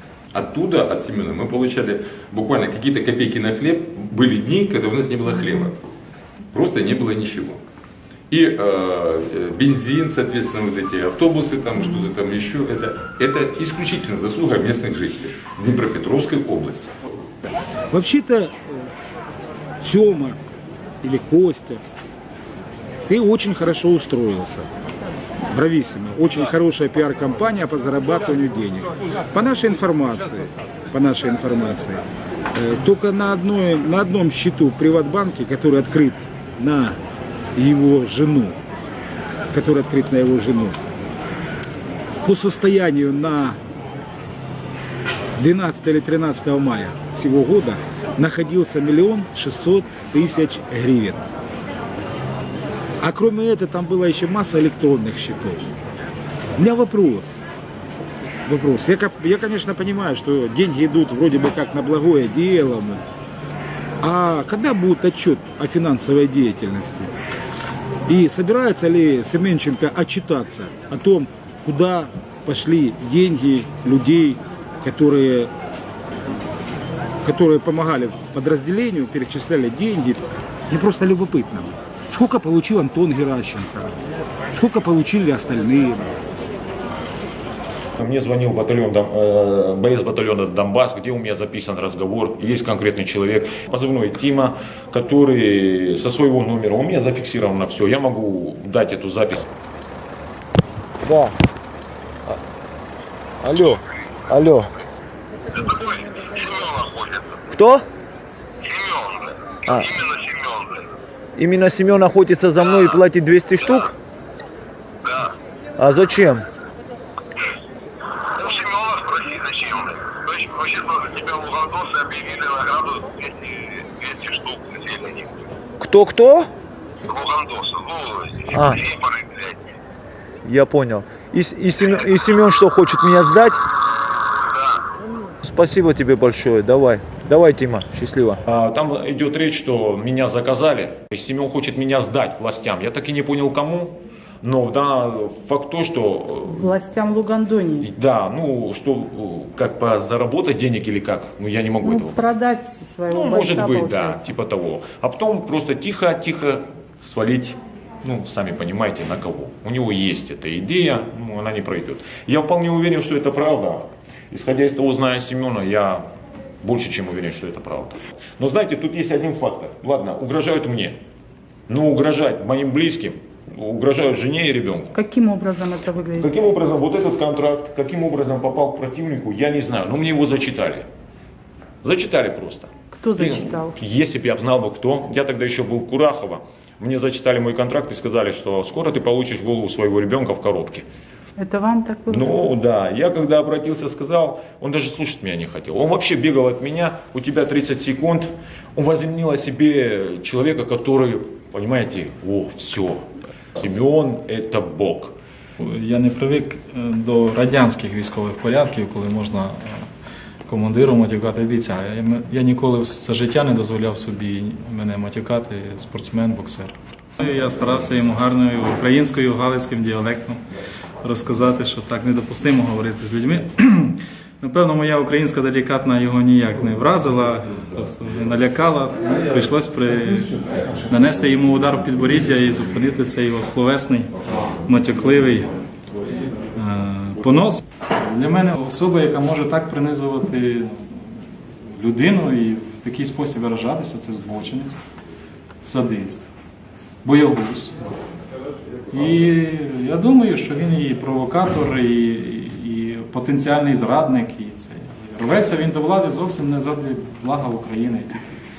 Оттуда, от Семена, мы получали буквально какие-то копейки на хлеб. Были дни, когда у нас не было хлеба. Просто не было ничего. И э, э, бензин, соответственно, вот эти автобусы, там что-то там еще, это, это исключительно заслуга местных жителей Днепропетровской области. Вообще-то э, Тёма или Костя, ты очень хорошо устроился. Брависсимо. Очень хорошая пиар-компания по зарабатыванию денег. По нашей информации, по нашей информации, э, только на, одной, на одном счету в Приватбанке, который открыт на его жену, который открыт на его жену, по состоянию на 12 или 13 мая сего года находился миллион шестьсот тысяч гривен. А кроме этого там была еще масса электронных счетов. У меня вопрос. Вопрос. Я, я, конечно, понимаю, что деньги идут вроде бы как на благое дело. А когда будет отчет о финансовой деятельности? И собирается ли Семенченко отчитаться о том, куда пошли деньги людей, которые, которые помогали подразделению, перечисляли деньги? Мне просто любопытно. Сколько получил Антон Геращенко? Сколько получили остальные? Мне звонил батальон, э, боец батальона Донбасс, где у меня записан разговор. Есть конкретный человек, позывной Тима, который со своего номера, у меня зафиксировано все. Я могу дать эту запись. Да. Алло. Алло. Кто? А. Именно Семен охотится за мной и платит 200 штук? Да. А зачем? У Семена спроси, зачем? То есть, вообще, за тебя Лугандосы объявили награду 200, 200 штук населения. Кто-кто? Ну, А. выборы, блядь. Я понял. И, и, Семен, и Семен что, хочет меня сдать? Спасибо тебе большое. Давай. Давай, Тима. Счастливо. А, Там идет речь, что меня заказали. И Семен хочет меня сдать властям. Я так и не понял, кому. Но да, факт то, что Властям Лугандонии. э, да, ну что, э, как по заработать денег или как, ну я не могу Ну, этого продать своего Ну, может быть, да, получается. типа того. А потом просто тихо-тихо свалить, ну, сами понимаете, на кого. У него есть эта идея, ну, она не пройдет. Я вполне уверен, что это правда. Исходя из того, зная Семена, я больше чем уверен, что это правда. Но знаете, тут есть один фактор. Ладно, угрожают мне. Но угрожать моим близким, угрожают жене и ребенку. Каким образом это выглядит? Каким образом вот этот контракт, каким образом попал к противнику, я не знаю. Но мне его зачитали. Зачитали просто. Кто зачитал? И Если бы я знал бы кто, я тогда еще был в Курахово, мне зачитали мой контракт и сказали, что скоро ты получишь голову своего ребенка в коробке. Это вам так выглядит? Ну да, я когда обратился, сказал, он даже слушать меня не хотел. Он вообще бегал от меня, у тебя 30 секунд, он возомнил о себе человека, который, понимаете, о, все, Семен это Бог. Я не привик е, до радянських військових порядків, коли можна е, командиру матюкати бійця. Я, ніколи за життя не дозволяв собі мене матюкати спортсмен, боксер. Я старався йому гарною українською галицьким діалектом розказати, що так недопустимо говорити з людьми. Напевно, моя українська делікатна його ніяк не вразила, тобто не налякала. Прийшлось при... нанести йому удар в підборіддя і зупинити цей його словесний, матюкливий е, понос. Для мене особа, яка може так принизувати людину і в такий спосіб виражатися, це збочинець, садист, боягуз. І я думаю, що він і провокатор, і потенціальний зрадник. І це. Рветься він до влади зовсім не заради блага України, тільки